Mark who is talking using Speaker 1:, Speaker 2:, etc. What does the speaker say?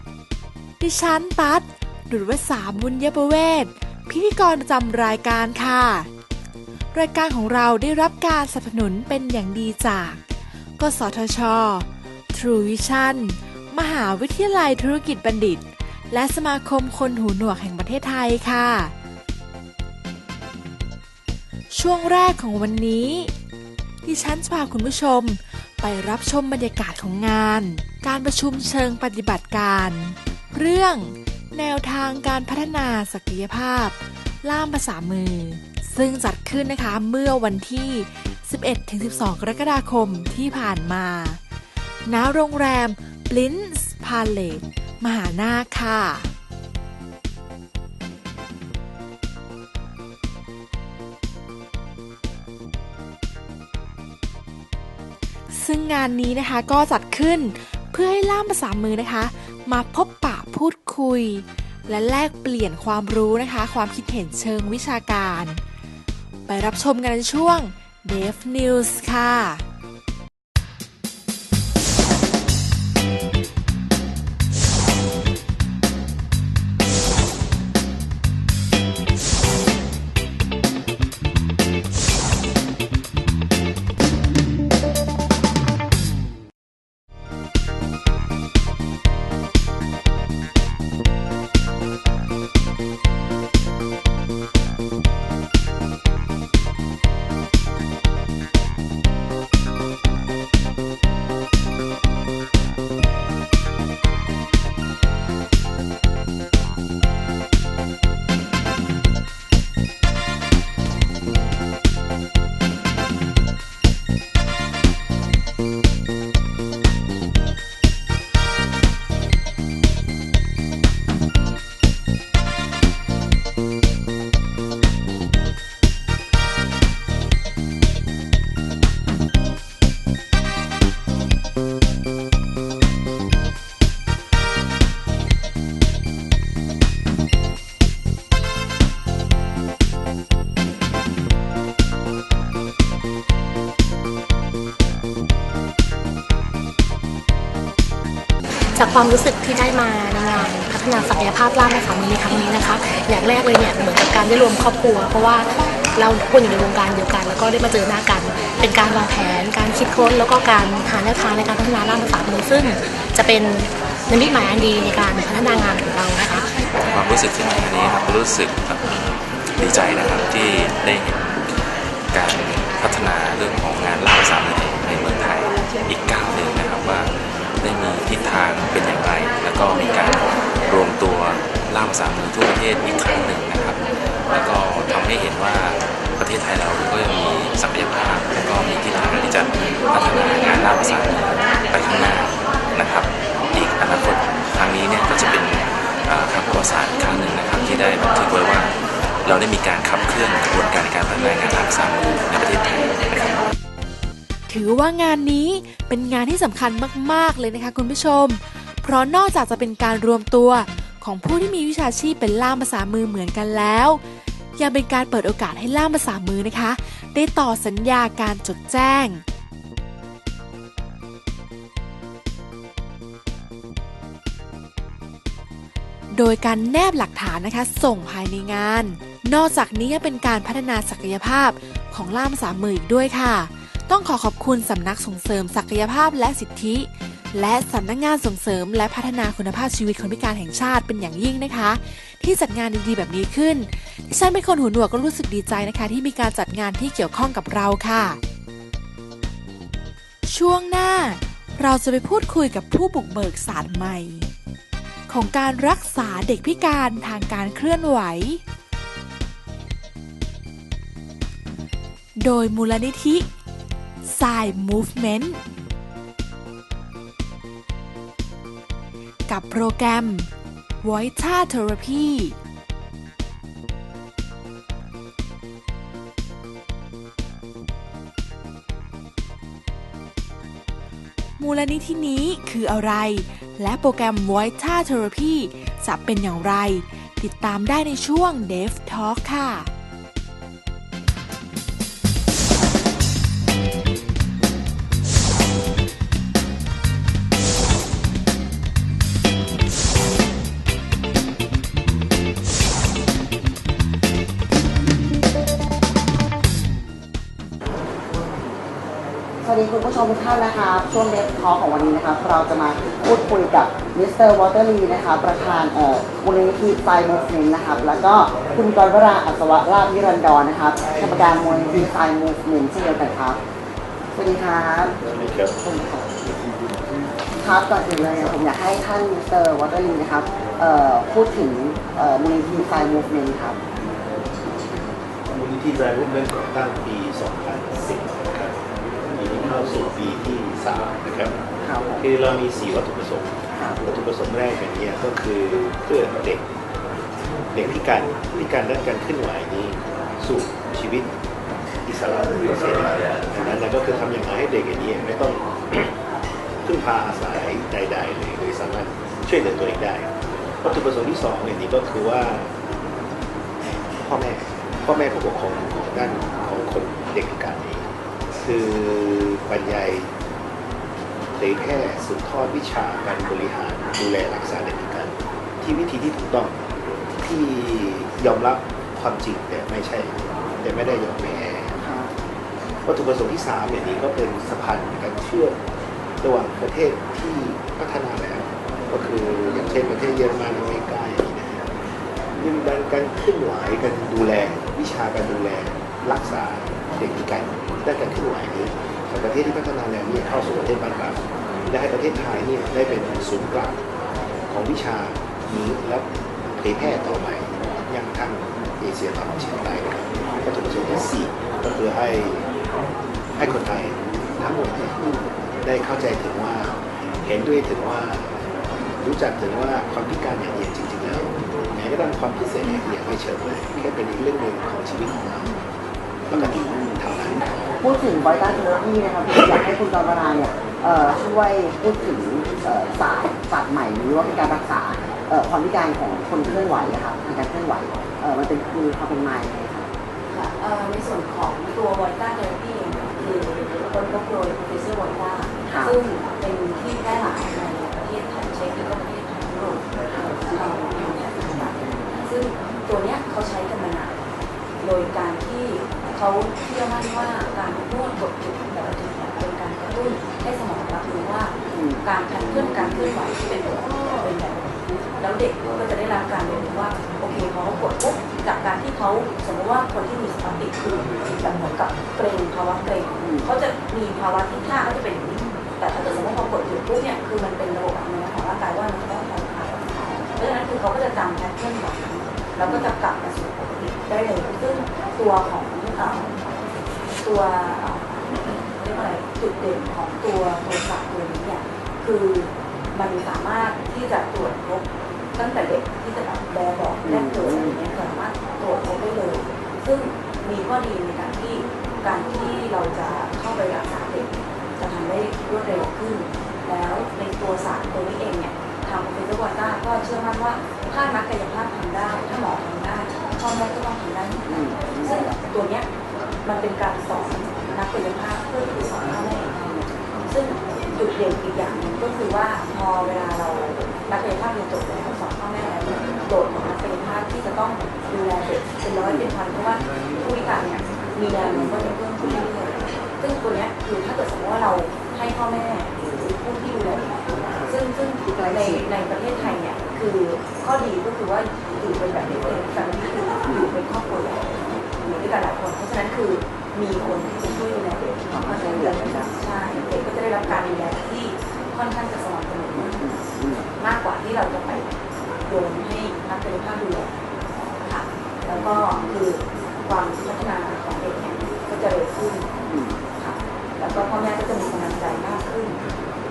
Speaker 1: ดิฉันตัดดุลวสามุญยประเวศพิธีกรประจำรายการค่ะ รายการของเราได้รับการสนับสนุนเป็นอย่างดีจาก กสทช True Vision มหาวิทยาลัยธุรกิจบัณฑิต และสมาคมคนหูหนวกแห่งประเทศไทยค่ะ ช่วงแรกของวันนี้ ดิฉันจะพาคุณผู้ชมไปรับชมบรรยากาศของงาน การประชุมเชิงปฏิบัติการ เรื่อง แนวทางการพัฒนาศักยภาพ ล่ามภาษามือ ซึ่งจัดขึ้นนะคะเมื่อวันที่ 11-12 กรกฎาคมที่ผ่านมา ณ โรงแรม b l i n s Palace มหานาคค่ะ ซึ่งงานนี้นะคะก็จัดขึ้น เพื่อให้ล่ามภาษามือนะคะ มาพบปะพูดคุย และแลกเปลี่ยนความรู้นะคะ ความคิดเห็นเชิงวิชาการ ไปรับชมกันในช่วง d e v News ค่ะ
Speaker 2: ความรู้สึกที่ได้มาในงานพัฒนาศักยภาพล่ามภาษามือในครั้งนี้นะคะ อย่างแรกเลยเนี่ยเหมือนกับการได้รวมครอบครัว เพราะว่าเราทุกคนอยู่ในวงการเดียวกัน แล้วก็ได้มาเจอหน้ากัน เป็นการวางแผน การคิดค้น แล้วก็การหาแนวทางในการพัฒนาล่ามภาษามือซึ่งจะเป็นนิมิตหมายอันดีในการพัฒนางานของเรานะคะ
Speaker 3: ความรู้สึกที่มาวันนี้ครับรู้สึกดีใจนะครับที่ได้เห็นการพัฒนาเรื่องของงานล่าภาษามือในเมืองไทยอีกก้าวหนึ่งนะครับว่า ได้มีทิศทางเป็นอย่างไร แล้วก็มีการรวมตัวล่าภาษามือทั่วประเทศอีกครั้งหนึ่งนะครับ แล้วก็ทำให้เห็นว่าประเทศไทยเราก็ยังมีศักยภาพ แล้วก็มีทิศทางที่จะพัฒนางานล่าภาษามือไปข้างหน้านะครับ อีกอนาคตครั้งนี้เนี่ยก็จะเป็นครั้งประวัติศาสตร์ครั้งหนึ่งนะครับ ที่ได้บันทึกไว้ว่า เราได้มีการขับเคลื่อนกระบวนการในการพัฒนางานล่าภาษามือในประเทศไทยนะครับ
Speaker 1: ถือว่างานนี้เป็นงานที่สำคัญมาก ๆ เลยนะคะคุณผู้ชม เพราะนอกจากจะเป็นการรวมตัวของผู้ที่มีวิชาชีพเป็นล่ามภาษามือเหมือนกันแล้ว ยังเป็นการเปิดโอกาสให้ล่ามภาษามือนะคะ ได้ต่อสัญญาการจดแจ้งโดยการแนบหลักฐานนะคะส่งภายในงาน นอกจากนี้ยังเป็นการพัฒนาศักยภาพของล่ามภาษามืออีกด้วยค่ะ ต้องขอขอบคุณสำนักส่งเสริมศักยภาพและสิทธิ และสำนักงานส่งเสริมและพัฒนาคุณภาพชีวิตคนพิการแห่งชาติเป็นอย่างยิ่งนะคะ ที่จัดงานดีๆแบบนี้ขึ้นดิฉันเป็นคนหูหนวกก็รู้สึกดีใจนะคะ ที่มีการจัดงานที่เกี่ยวข้องกับเราค่ะ ช่วงหน้า เราจะไปพูดคุยกับผู้บุกเบิกศาสตร์ใหม่ ของการรักษาเด็กพิการทางการเคลื่อนไหวโดยมูลนิธิ s i Movement กับโปรแกรม Voita Therapy มูลนิธินี้คืออะไร และโปรแกรม Voita Therapy จะเป็นอย่างไร ติดตามได้ในช่วง Dev Talk ค่ะ
Speaker 4: คุณผู้ชมทุกท่านนะครับช่วงเล็กทอของวันนี้นะครับเราจะมาพูดคุยกับมิสเตอร์วอเตอร์ลีนะครับประธานเอ่อมูลนิธิไฟมูฟเมนต์นะครับแล้วก็คุณกรวราอัศวราชวิรันดรนะครับกรรมการมูลนิธิไฟมูฟเมนต์เช่นเดียวกันครับสวัสดีครับ
Speaker 5: ครับ
Speaker 4: สวัสดีครับครับก่อนอื่นเลยผมอยากให้ท่านมิสเตอร์วอเตอร์ลีนะครับเอ่อพูดถึงเอ่อมูลนิธิไฟมูฟเมนต์ครับ
Speaker 5: มูลนิธิแบรนด์รุ่นเริ่มก่อตั้งปี 2010 นะครับปีนี้ เข้าสู่ปีที่3นะครับ
Speaker 4: ครับผม
Speaker 5: คือเรามี4วัตถุประสงค์
Speaker 4: ครับ
Speaker 5: วัตถุประสงค์แรกอย่างนี้ยก็คือเพื่อเด็กเด็กพิการพิการด้านการเคลื่อนไหวนี้สู่ชีวิตอิสระเสรีดังนั้นเราก็คือทำอย่างไรให้เด็กอย่างนี้ไม่ต้องพึ่งพาอาศัยใดๆเลยโดยสามารถช่วยเหลือตัวเองได้วัตถุประสงค์ที่สองอย่างนี้ก็คือว่าพ่อแม่พ่อแม่ผู้ปกครองของด้านของคนเด็กพิการนี้ คือบรรยายเผยแพร่สืบทอดวิชาการบริหารดูแลรักษาเด็กพิการที่วิธีที่ถูกต้องที่ยอมรับความจริงแต่ไม่ใช่ แต่ไม่ได้ยอมแพ้
Speaker 4: ครับ
Speaker 5: วัตถุประสงค์ที่3อย่างนี้ก็เป็นสะพานการเชื่อมระหว่างประเทศที่พัฒนาแล้ว ก็คืออย่างเช่นประเทศเยอรมันอเมริกาอย่างนี้นะฮะเรื่องการการเคลื่อนไหวการดูแลวิชาการดูแลรักษา เด็กพิการด้านการเคลื่อนไหวนี้ของประเทศที่พัฒนาแล้วนี่เข้าสู่ประเทศบ้านเราและให้ประเทศไทยนี่ได้เป็นศูนย์กลางของวิชานี้แล้วเผยแพร่ต่อไปยังทั้งเอเชียตะวันออกเฉียงใต้นะครับวัตถุประสงค์ที่สี่ก็คือให้ให้คนไทยทั้งหมดนี่ได้เข้าใจถึงว่าเห็นด้วยถึงว่ารู้จักถึงว่าความพิการอย่างเดียวจริงๆแล้วแม้กระทั่งความพิเศษอย่างเดียวไม่เชิงเลยแค่เป็นอีกเรื่องหนึ่งของชีวิตของเรา ปกติเท่านั้น
Speaker 4: พูดถึงไวต้าเทอราพีนะครับอยากให้คุณกรวราเนี่ยเอ่อช่วยพูดถึงเอ่อศาสตร์ศาสตร์ใหม่หรือว่าเป็นการรักษาเอ่อความพิการของคนเคลื่อนไหวอะครับทางการเคลื่อนไหวเอ่อมันเป็นคือความเป็นมายังไงครับ
Speaker 6: ค่ะเอ่อในส่วนของตัววอลต้าเทอราพีคือคนพบโดย Professor วอลต้า
Speaker 4: ครับ
Speaker 6: ซึ่งเป็นที่แพร่หลายในประเทศไทยเช็กแล้วก็ประเทศไทยยุโรปเราอยู่ในปัจจุบันซึ่งตัวเนี้ยเขาใช้กันมานานโดยการที่ เขาเชื่อมั่นว่าการนวดกดจุดแต่ละจุดเนี่ยเป็นการกระตุ้นให้สมองรับรู้ว่า
Speaker 4: อืม
Speaker 6: การเคลื่อนการเคลื่อนไหวที่เป็นปกติเป็นแบบแล้วเด็กก็จะได้รับการเรียนรู้ว่าโอเคเขากดปุ๊บจากการที่เขาสมมติว่าคนที่มีสมาธิคือแบบเหมือนกับเกรงภาวะเกรงเขาจะมีภาวะที่ท่าก็จะเป็นอย่างนี้แต่ถ้าเกิดสมมติพอกดหยุดปุ๊บเนี่ยคือมันเป็นระบบอัตโนมัติของร่างกายว่ามันจะต้องผ่อนคลายเพราะฉะนั้นคือเขาก็จะจำแพทเทิร์นแบบนั้แล้วก็จะกลับมาสู่ปกติได้เลยซึ่งตัวของ ตัวเรียกว่าอะไรจุดเด่นของตัวโทรศัพท์ตัวนี้เนี่ยคือมันสามารถที่จะตรวจพบตั้งแต่เด็กที่จะแบบแบบบอกแรกเกิดอะไรเงี้ยสามารถตรวจพบได้เลย ซึ่งมีข้อดีในการที่การที่เราจะเข้าไปรักษาเด็กจะทำได้รวดเร็วขึ้น แล้วในตัวสารตัวนี้เองเนี่ยทางโปรเฟสเซอร์วต้าก็เชื่อมั่นว่าถ้านักกายภาพทำได้ ถ้าหมอทำได้พ่อแม่ก็ต้องทำได้เหมือนกัน ซึ่งตัวเนี้ยมันเป็นการสอนนักกายภาพเพื่อที่จะสอนพ่อแม่ซึ่งจุดเด่นอีกอย่างหนึ่งก็คือว่าพอเวลาเรานักกายภาพเรียนจบแล้วสอนพ่อแม่แล้วโจทย์ของนักกายภาพที่จะต้องดูแลเด็กเป็นร้อยเป็นพันเพราะว่าผู้พิการเนี่ยมีแนวโน้มว่าจะเพิ่มขึ้นเรื่อยๆซึ่งตัวเนี้ยคือถ้าเกิดสมมติว่าเราให้พ่อแม่หรือผู้ที่ดูแลซึ่งซึ่งในในประเทศไทยเนี่ยคือข้อดีก็คือว่าอยู่เป็นแบบเด็กเป็นแฟมิลี่คืออยู่เป็นครอบครัวใหญ่ อยู่ด้วยกันหลายคน เพราะฉะนั้นคือมีคนที่จะช่วยดูแลเด็กค่อนข้างจะเยอะใช่เด็กก็จะได้รับการดูแลที่ค่อนข้างจะสม่ำเสมอมากกว่าที่เราจะไปโยนให้นักกายภาพดูแลค่ะแล้วก็คือความพัฒนาของเด็กเนี่ยก็จะเร็วขึ้นค่ะแล้วก็พ่อแม่ก็จะมีกำลังใจมากขึ้น